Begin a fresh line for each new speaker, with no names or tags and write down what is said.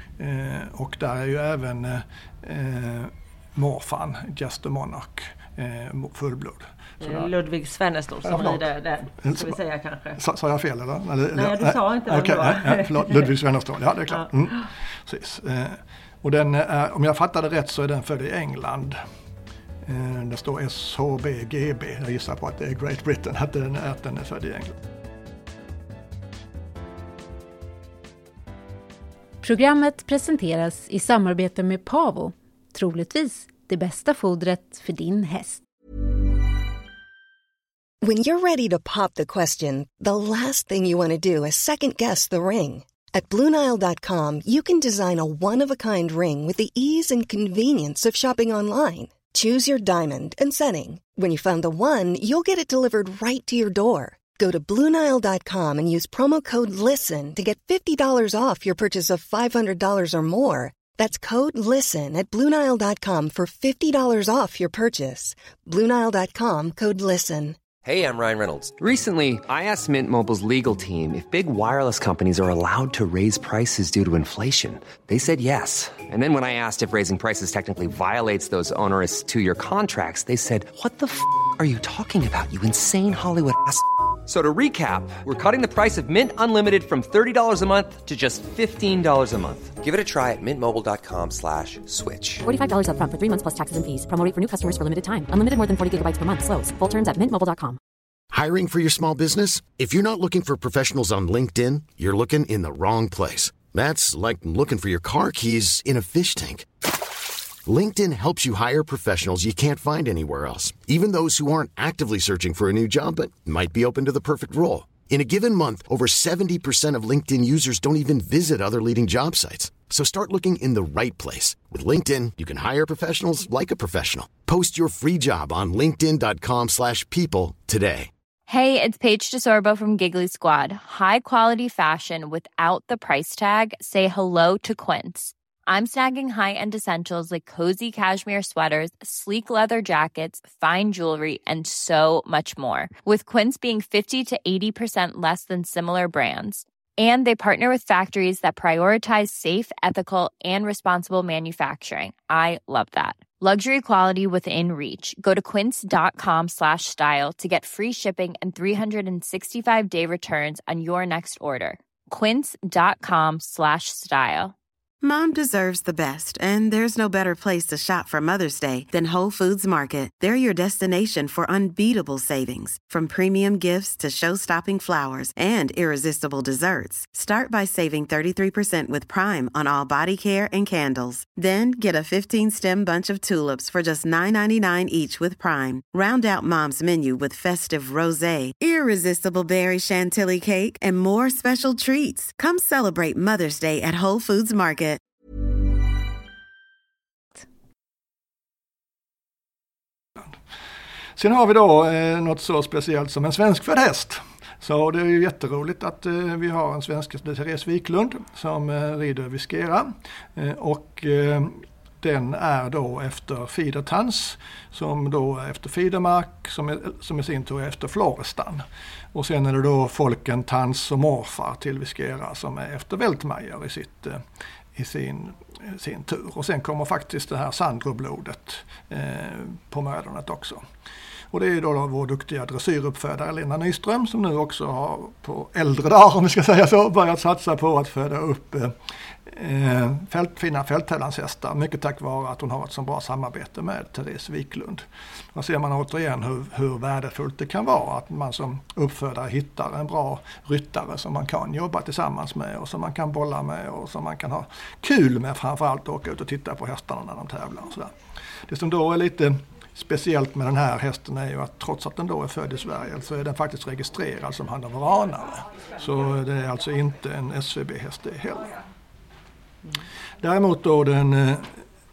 Eh, och där är ju även eh, eh morfan, Just the Monarch, eh, fullblod.
Ludvig Svennestor som ja, rider den, ska vi säga kanske. Sa,
sa jag fel eller?
eller nej, du sa inte det.
Okay, nej, förlåt, Ludvig Svennestor, ja det är klart. Mm. Precis. Eh, och den är, om jag fattade rätt så är den född i England. Eh, det står SHBGB. Jag gissar på att det är Great Britain, att den, att den är född i England.
Programmet presenteras i samarbete med Pavo, troligtvis det bästa fodret för din häst.
When you're ready to pop the question, the last thing you want to do is second guess the ring. At BlueNile.com you can design a one-of-a-kind ring with the ease and convenience of shopping online. Choose your diamond and setting. When you find the one, you'll get it delivered right to your door. Go to Bluenile.com and use promo code LISTEN to get $50 off your purchase of $500 or more. That's code LISTEN at Bluenile.com for $50 off your purchase. Bluenile.com code LISTEN.
Hey, I'm Ryan Reynolds. Recently, I asked Mint Mobile's legal team if big wireless companies are allowed to raise prices due to inflation. They said yes. And then when I asked if raising prices technically violates those onerous two year contracts, they said, What the f are you talking about, you insane Hollywood ass? So to recap, we're cutting the price of Mint Unlimited from $30 a month to just $15 a month. Give it a try at mintmobile.com slash switch.
$45 up front for three months plus taxes and fees. Promoting for new customers for limited time. Unlimited more than 40 gigabytes per month. Slows. Full terms at mintmobile.com.
Hiring for your small business? If you're not looking for professionals on LinkedIn, you're looking in the wrong place. That's like looking for your car keys in a fish tank. LinkedIn helps you hire professionals you can't find anywhere else, even those who aren't actively searching for a new job but might be open to the perfect role. In a given month, over 70% of LinkedIn users don't even visit other leading job sites. So start looking in the right place. With LinkedIn, you can hire professionals like a professional. Post your free job on linkedin.com slash people today.
Hey, it's Paige DeSorbo from Giggly Squad. High quality fashion without the price tag. Say hello to Quince. I'm snagging high-end essentials like cozy cashmere sweaters, sleek leather jackets, fine jewelry, and so much more. With Quince being 50 to 80% less than similar brands And they partner with factories that prioritize safe, ethical, and responsible manufacturing. I love that. Luxury quality within reach. Go to quince.com slash style to get free shipping and 365 day returns on your next order. Quince.com slash style.
Mom deserves the best, and there's no better place to shop for Mother's Day than Whole Foods Market. They're your destination for unbeatable savings, from premium gifts to show-stopping flowers and irresistible desserts. Start by saving 33% with Prime on all body care and candles. Then get a 15-stem bunch of tulips for just $9.99 each with Prime. Round out Mom's menu with festive rosé, irresistible berry chantilly cake, and more special treats. Come celebrate Mother's Day at Whole Foods Market.
Sen har vi då eh, något så speciellt som en svenskfödd häst. Så det är ju jätteroligt att eh, vi har en svensk, Therese Wiklund, som eh, rider Viskera. Eh, och eh, den är då efter Fidertans, som då är efter Fidermark, som, är, som i sin tur är efter Florestan. Och sen är det då Folken, Tans och Morfar till Viskera som är efter Weltmeier i, sitt, eh, i sin, sin tur. Och sen kommer faktiskt det här Sandro-blodet eh, på mödernet också. Och det är då, då vår duktiga dressyruppfödare Lena Nyström som nu också har på äldre dagar, om vi ska säga så, börjat satsa på att föda upp eh, eh fält, fina fälttävlanshästar. Mycket tack vare att hon har ett så bra samarbete med Therese Wiklund. Då ser man återigen hur, hur värdefullt det kan vara att man som uppfödare hittar en bra ryttare som man kan jobba tillsammans med och som man kan bolla med och som man kan ha kul med framförallt åka ut och titta på hästarna när de tävlar. Och sådär. Det som då är lite speciellt med den här hästen är ju att trots att den då är född i Sverige så är den faktiskt registrerad som hannoveranare. Så det är alltså inte en SVB-häst det heller. Däremot då den eh,